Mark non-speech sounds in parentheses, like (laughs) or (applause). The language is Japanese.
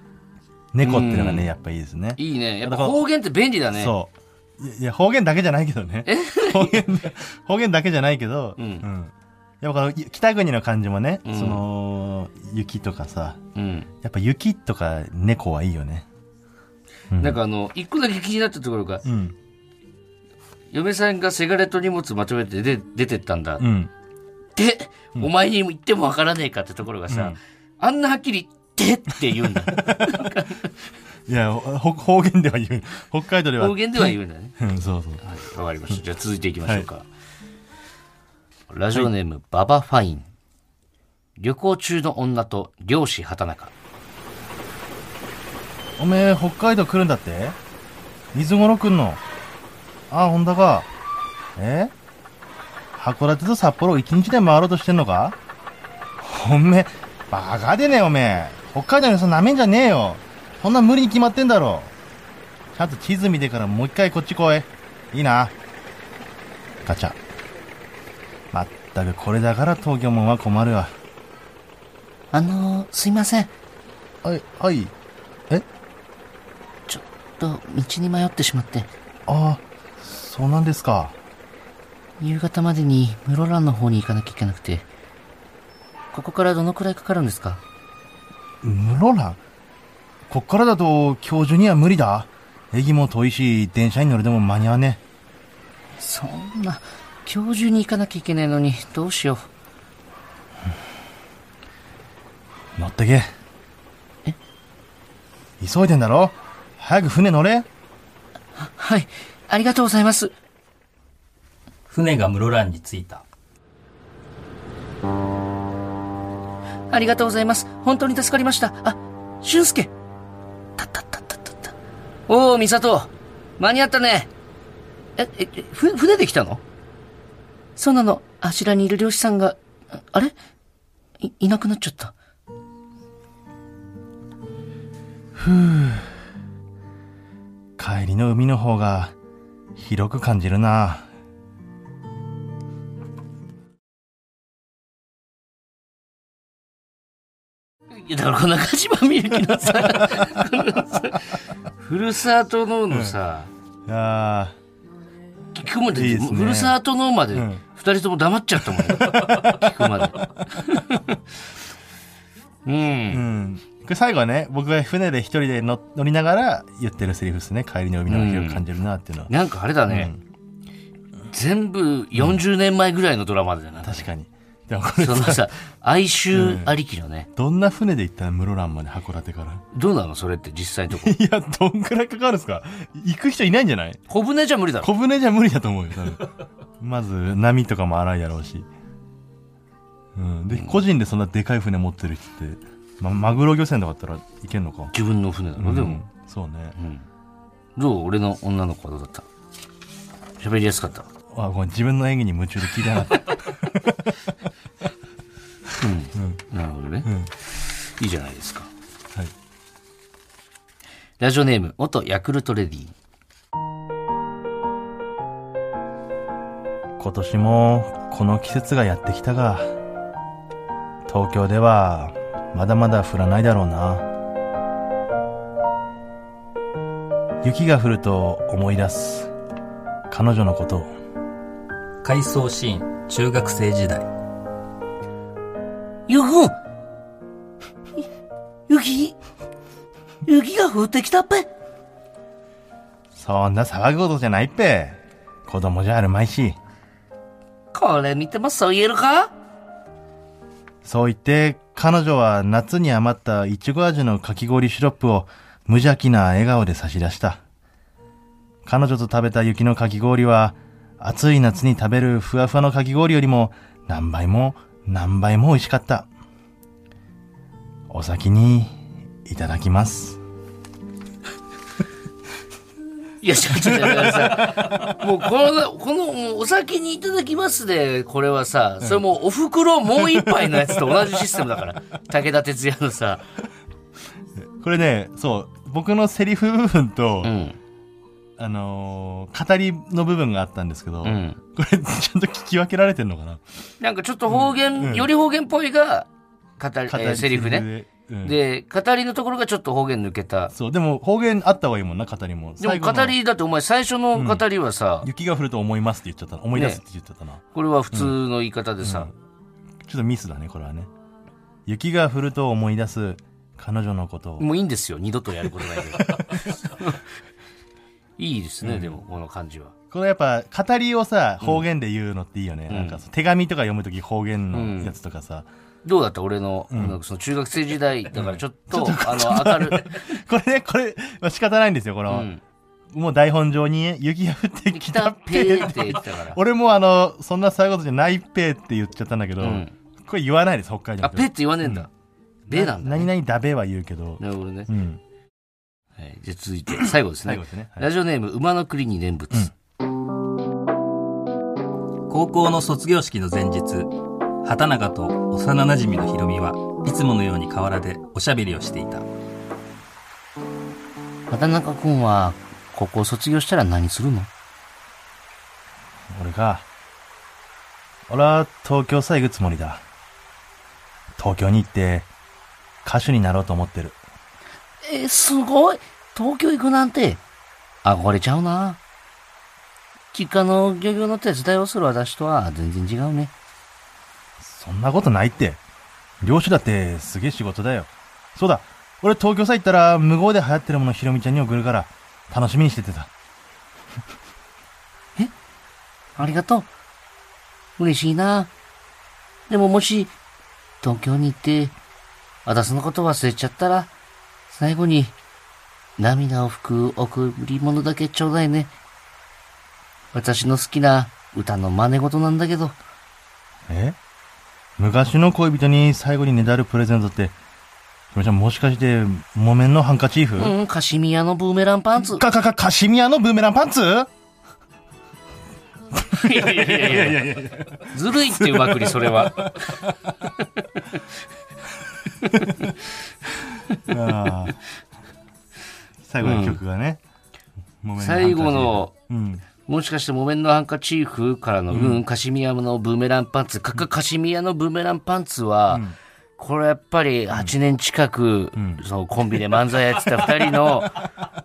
猫っていうのがねやっぱいいですねいいね。やっぱ方言って便利だね。そういやいや方言だけじゃないけどね方言方言だけじゃないけど、うんやっぱこの北国の感じもね、その雪とかさうん。やっぱ雪とか猫はいいよねなんかあの、一個だけ気になったところが、うん嫁さんがせがれと荷物まとめてで出てったんだ。うんって、お前に言ってもわからねえかってところがさ、あんなはっきり、てって言うんだ。いやほ方言では言う北海道では方言では言うんだね。うんそうそはいわうかりました。じゃあ続いていきましょうか。ラジオネーム、ババファイン。旅行中の女と漁師畑中。おめえ、北海道来るんだっていつ頃来んのああ、ほんだか。え函館と札幌を一日で回ろうとしてんのかおめえ、バカでねえおめえ。北海道の人なめんじゃねえよ。そんな無理に決まってんだろ。ちゃんと地図見てからもう一回こっち来い。いいな。ガチャ。まったくこれだから東京もんは困るわ。あのー、すいません。はい、はい。ちょっと、道に迷ってしまって、ああ、そうなんですか。夕方までに室蘭の方に行かなきゃいけなくて。ここからどのくらいかかるんですか室蘭こっからだと今日中には無理だ。駅も遠いし、電車に乗るでも間に合わねそんな、今日中に行かなきゃいけないのに、どうしよえ。乗ってけ。え急いでんだろ早く船乗れ。う。はい、ありがとうございます。船が室蘭に着いた。ありがとうございます。本当に助かりました。あ、俊介。たったったったったった。おお、美里。間に合ったね。え、え、えふ、船で来たのそうなの。あちらにいる漁師さんが、ああれい、いなくなっちゃった。帰りの海の方が広く感じるな。いや、だからこの中島みゆきのさ、 (laughs) このさふるさとののさ、あ聞くまでいいですねふるさとのまで、うん二人とも黙っちゃったもん、ね、聞くまで。 (laughs) う。あ、うんん。これ最後はね、僕が船で一人で乗乗りながら言ってるセリフですね。帰りの海の方が広く感じるなっていうのは。なんかあれだうね、ん全部40年前ぐらいのドラマだよな。確かに。でもこれその (laughs) さ、哀愁ありきのね。どんな船で行ったら室蘭まで函館から。どうなのそれって実際のとこ。いや、どんくらいかかるんですか行く人いないんじゃない小舟じゃ無理だろ。小舟じゃ無理だと思うよ、多分。まず、波とかも荒いだろうし。うん。で、個人でそんなでかい船持ってる人って、ま、マグロ漁船とかだったらいけんのか。自分の船だろ、うんでも。。そうね。うん。どう俺の女の子はどうだった喋りやすかったあ、ごめん、自分の演技に夢中で聞いてなかった。なるほどね。いいじゃないですか。はい。ラジオネーム、元ヤクルトレディ。今年も、この季節がやってきたが、東京では、まだまだ降らないだろうな。雪が降ると思い出す。彼女のことを。回想シーン、中学生時代。ゆふん雪雪が降ってきたっぺそんな騒ぐことじゃないっぺ。子供じゃあるまいし。これ見てもそう言えるかそう言って、彼女は夏に余ったいちご味のかき氷シロップを無邪気な笑顔で差し出した。彼女と食べた雪のかき氷は、暑い夏に食べるふわふわのかき氷よりも何倍も何倍も美味しかった。お先にいただきます。いや、ちょっと待ってさ、もうこの、この、もうお酒にいただきますで、これはさ、それもうお袋もう一杯のやつと同じシステムだ (laughs) から。武田鉄矢のさ、これね、そう、僕のセリフ部分と、うん、あのー語りの部分があったんですけど、うん。これ、ちゃんと聞き分けられてんのかななんかちょっと方言、うんより方言っぽいが、語り、えーセリフね。で、うんで、語りのところがちょっと方言抜けた。そう、でも方言あった方がいいもんな、語りも。でも最後の語り、だってお前最初の語りはさ、雪が降ると思いますって言っちゃったな思い出すって言っちゃったな。これは普通の言い方でさ、ちょっとミスだね、これはね。雪が降ると思い出す彼女のことを。もういいんですよ。二度とやることない (laughs) けど。いいですね、でも、この感じは。これやっぱ、語りをさ、方言で言うのっていいよね。うんなんかそう手紙とか読むとき方言のやつとかさ。どうだった俺の、んなんかその中学生時代、だからちょっと、あの、明るこれね、これ、まあ、仕方ないんですよ、こい、うの。ん。もう台本上に雪が降ってき来たたっっぺぺーーっってて言。ったから。俺もあの、そんなそういうことじゃないっぺーって言っちゃったんだけど、うんこれ言わないです、北海道のあ、人ペって言わねえんだ。べなんだ。何々だべは言うけど。なるほどねう。ん。はいじゃあ続い (coughs) て、最後です最ね後。ですね。はいラジオネーム、馬の国に念仏。高校の卒業式の前日、畑中と幼馴染のひろみはいつものように河原でおしゃべりをしていた。畑中君は、ここ卒業したら何するの俺か。俺は東京さ行くつもりだ。東京に行って、歌手になろうと思ってる。え、すごい東京行くなんて、憧れちゃうな。実家の漁業の手伝いをする私とは全然違うね。そんなことないって。漁師だってすげえ仕事だよ。そうだ、俺東京さ行ったら無謀で流行ってるものひろみちゃんに送るから、楽しみにしててさ。ありがとう。嬉しいな。でももし、東京に行って、私のこと忘れちゃったら、最後に、涙を拭く贈り物だけちょうだいね。私の好きな歌の真似事なんだけど、え昔の恋人に最後にねだるプレゼントって、ひろみちゃんもしかして、木綿のハンカチーフ、うん、カシミヤのブーメランパンツ。かかか、カシミヤのブーメランパンツいやいやいやいやいやずるいってうまくり、それは。あー最後の曲がね、木綿のハンカチ最後の、うん、もしかして木綿のハンカチーフからの、うん、カシミヤのブーメランパンツ、かかカシミヤのブーメランパンツは、これやっぱり8年近く、そのコンビで漫才やってた2人の